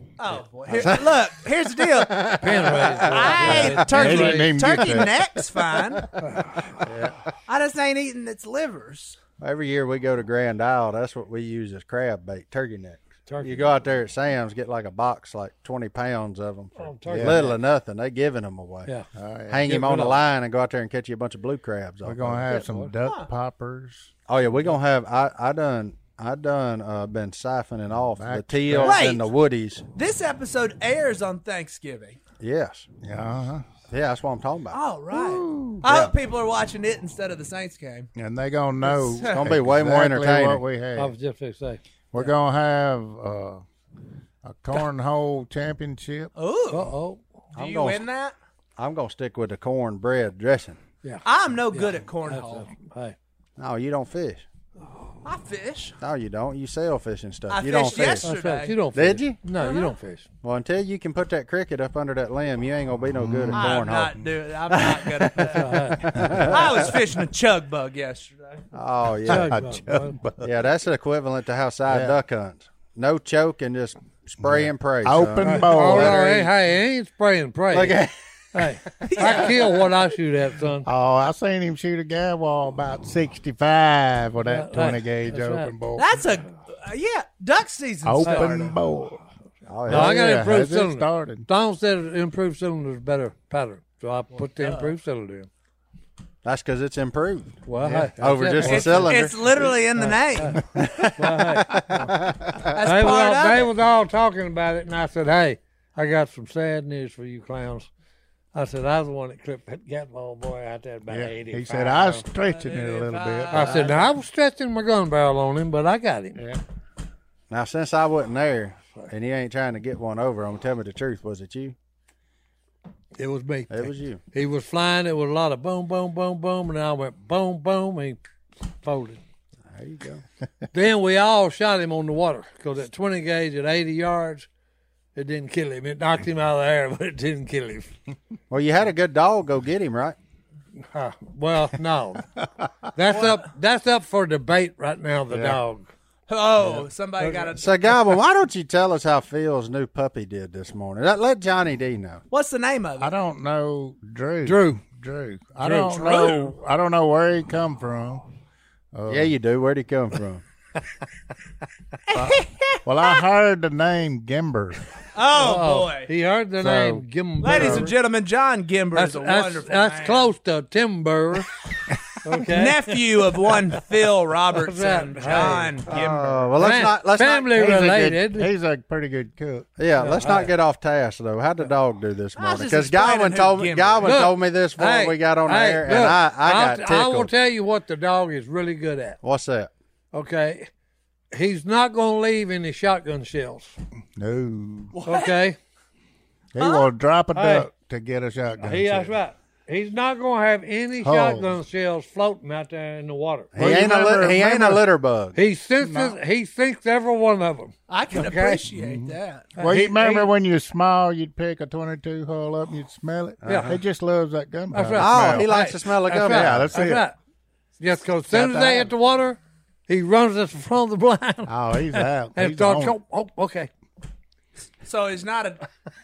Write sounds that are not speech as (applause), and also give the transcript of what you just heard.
Oh boy! Here- look, here's the deal. (laughs) I ate They turkey. didn't even get Turkey that. neck's (laughs) fine. I just ain't eating its livers. Every year we go to Grand Isle. That's what we use as crab bait, turkey necks. Turkey you go out there at Sam's, get like a box, like twenty pounds of them, for Oh, turkey little or nothing. They giving them away. Yeah. Hang him Get on the rid of 'em. line and go out there and catch you a bunch of blue crabs. We're off gonna of have some duck poppers. it. Oh yeah, we're gonna have. I I done. I done. Uh, been siphoning off the Back- teals Wait. and the woodies. This episode airs on Thanksgiving. Yes. Yeah. Uh-huh. Yeah, that's what I'm talking about. All right. I hope people are watching it instead of the Saints game. and they gonna know it's gonna be way more entertaining. What we I was have, just going to say. we're gonna have uh, a cornhole championship. Ooh, Uh-oh. do you gonna- win that? I'm gonna stick with the cornbread dressing. I'm no good at cornhole. Hey. No, you don't fish. I fish. No, you don't. You sail fish and stuff. I you don't fished fish. yesterday. That's right. You don't fish. Did you? No, you don't fish. Well, until you can put that cricket up under that limb, you ain't gonna be no good at Mm, I'm cornhole. not doing. I'm not good at that. I was fishing a chug bug yesterday. Oh yeah, Tug boat, bud. yeah. That's equivalent to how side Yeah. duck hunt. No choke and just spray and pray. son. Open bowl. Oh, no, hey, hey, it ain't spray and pray. Look at (laughs) Hey, I kill what I shoot at, son. Oh, I seen him shoot a guy wall about sixty-five with that Yeah, right. twenty gauge That's right. open bore. That's a uh, yeah. Duck season. open started. bore. Oh, No, I got yeah, improved has it cylinder. started? Donald said improved cylinder is better pattern, so I put the improved cylinder in. That's because it's improved. Well, hey, Over that's just it. a cylinder. It's literally in the name. (laughs) That's they, part was all, of they it. was all talking about it, and I said, "Hey, I got some sad news for you clowns." I said, "I was the one that clipped that gat old boy out there about Yeah, eighty. he said I was stretching it a little bit. I said, "Now I was stretching my gun barrel on him, but I got him." yeah. Now, since I wasn't there and you ain't trying to get one over, I'm going to tell me the truth. Was it you? It was me. It was you. He was flying. It was a lot of boom, boom, boom, boom, and I went boom, boom, and he folded. There you go. (laughs) Then we all shot him on the water because at 20 gauge at 80 yards, it didn't kill him. It knocked him out of the air, (laughs) but it didn't kill him. Well, you had a good dog go get him, right? Huh. well, (laughs) no, that's up. That's up for debate right now. The dog. Oh, somebody got a. So, Goblin, why don't you tell us how Phil's new puppy did this morning? Let, let Johnny D know. What's the name of I Uh, it? don't know Drew. Drew. Drew. I Drew. don't Drew. know. I don't know where he come from. yeah, you do. Where'd he come from? Well, I heard the name Gimber. Oh, boy, He heard the name Gimber. ladies and gentlemen, John Gimber that's, is a that's, wonderful. that's man. close to timber. (laughs) Okay. Nephew (laughs) of one Phil Robertson, Right. John Oh, Gimber. well, let's Fam- not. Let's family He's Not, a good- related. he's a pretty good cook. yeah, let's not get off task though. How'd the dog do this morning? just Because Goblin explaining who told me Gimmer Goblin Look, told me this before hey, we got on hey, there, and look, I I I'll got t- I will tickled. tell you what the dog is really good at. What's that? Okay. He's not going to leave any shotgun shells. No, Okay. he will drop a Hey. duck to get a shotgun. He, that's shot. right. He's not going to have any Holes. shotgun shells floating out there in the water. He Well, you ain't a remember- lit- he ain't a remember- litter bug. He sinks. He sinks every one of them. I can appreciate that. Well, He- you remember he- when you small, you'd pick a twenty-two hole up and you'd smell it. Yeah. he just loves that gunpowder. right. Oh, he likes the smell of That's gum. right. Yeah, that's that's it. right. Yes, because as soon as they hit the water, he runs us from (laughs) the blind smell. Oh, he's (laughs) out. and he's starts. on. Oh, oh, okay. So he's not a.